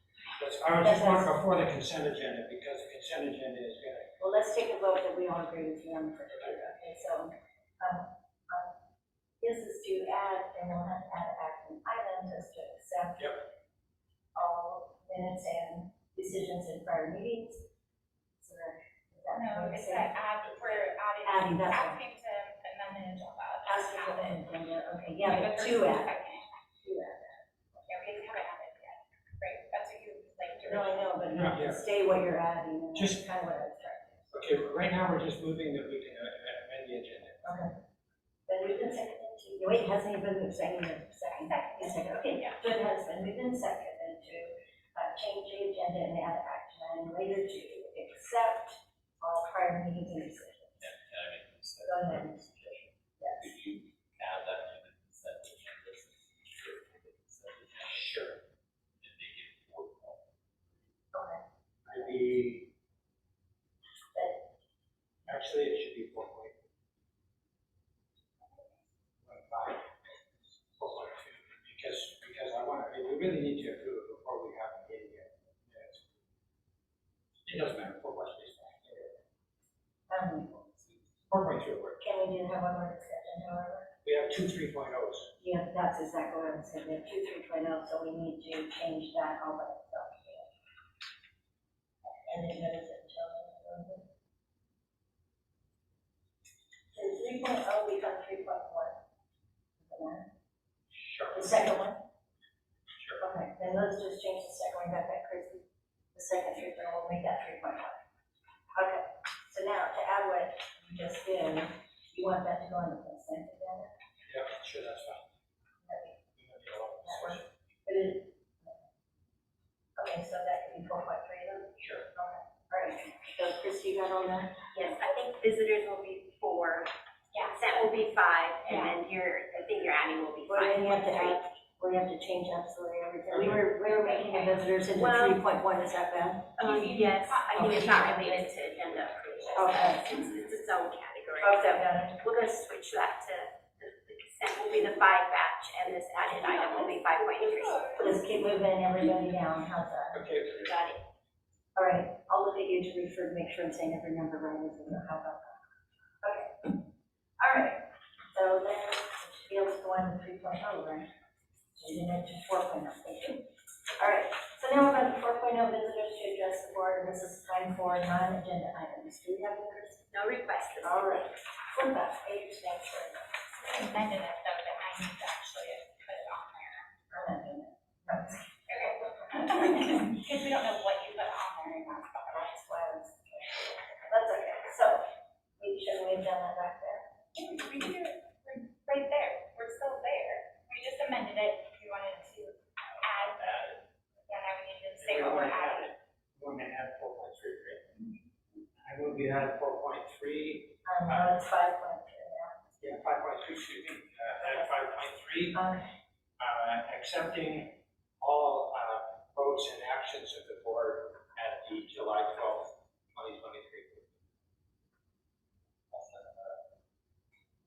That's, I was just wanting before the consent agenda, because the consent agenda is gonna, Well, let's take a vote that we all agree with you on the first page, okay, so, um, um, this is to add, and we'll have to add action item just to accept all minutes and decisions in prior meetings. So that- that No, makes it's sense. that add, we're Adding, adding, that's right. asking to amend the agenda. Ask Add for it. an agenda, okay, yeah, The but first two and add, second. two add. Yeah, we haven't added yet. Right, that's what you like to. No, I know, but Yeah, yeah. stay what you're adding, and that's Just- kind of what I was trying to. okay, but right now, we're just moving that we can uh, amend the agenda. Then we've been seconded to, no, wait, hasn't even been seconded, second, second, second, okay. Yeah. So it has been moved and seconded to uh, change the agenda and add action item later to accept all prior meetings and decisions. Can I make a Go ahead. suggestion? Yes. Could you add that to the consent agenda? since it's your consent agenda? Sure. And make it more formal. Okay. I'd be, actually, it should be four point. One five. Four point two, because, because I want, I mean, we really need to approve it before we have a meeting yet. Yes. It doesn't matter, four point three is fine. Um, Four point two works. Can we do have one more discussion, however? We have two three point ohs. Yeah, that's exactly what I'm saying, there are two, three point oh, so we need to change that all by itself. here. And then what is it, children? So three point oh becomes three point one. Sure. The second one? Sure. Okay, then let's just change the second one, got that crazy. The second three point, we'll make that three point one. Okay, so now to add what you just did, you want that to go on the consent agenda? Yeah, sure, that's fine. Okay, We don't need a lot of That discussion. But it, okay, so that could be four point three then? Sure. Okay, all right, so Chris, you got all that? Yes, I think visitors will be four, Yeah. consent will be five, and then your, I think your adding will be Well, five. then you have to Three. add, we have to change absolutely everything. We were, we were making the visitors into Well- three point one, is that bad? Um, yes, I think it's not related to agenda approval. Okay. It's, it's its own category. got it. We're gonna switch that to, the the consent will be the five batch, and this added item will be five point three. Let's keep moving everybody down, how's that? Okay, Got it? All right, I'll look at you to refer, to make sure I'm saying every number right, as we know how about that. Okay. All right, so then, fields one, three point oh, right? And then to four point oh, thank you. All right, so now we're going to four point oh, visitors to address the board, this is time for non-agenda items. Do we have any, Chris? No requests. this All evening. right, flip that page, thanks for Amended it though, but I need to actually put it on there. That's Because we don't know what you put on there. and that's fine. why I was. That's okay, so, we should, we've done that back there. We do, we're right there, we're still there. We just amended it, we wanted to add, yeah, now we need to say what we're adding. We're gonna add four point three, right? I move we add four point three, Um, no, it's five point three now. yeah, five point three, excuse me, uh, add five point three, Okay. uh, accepting all, uh, votes and actions of the board at the July twelfth, twenty twenty-three.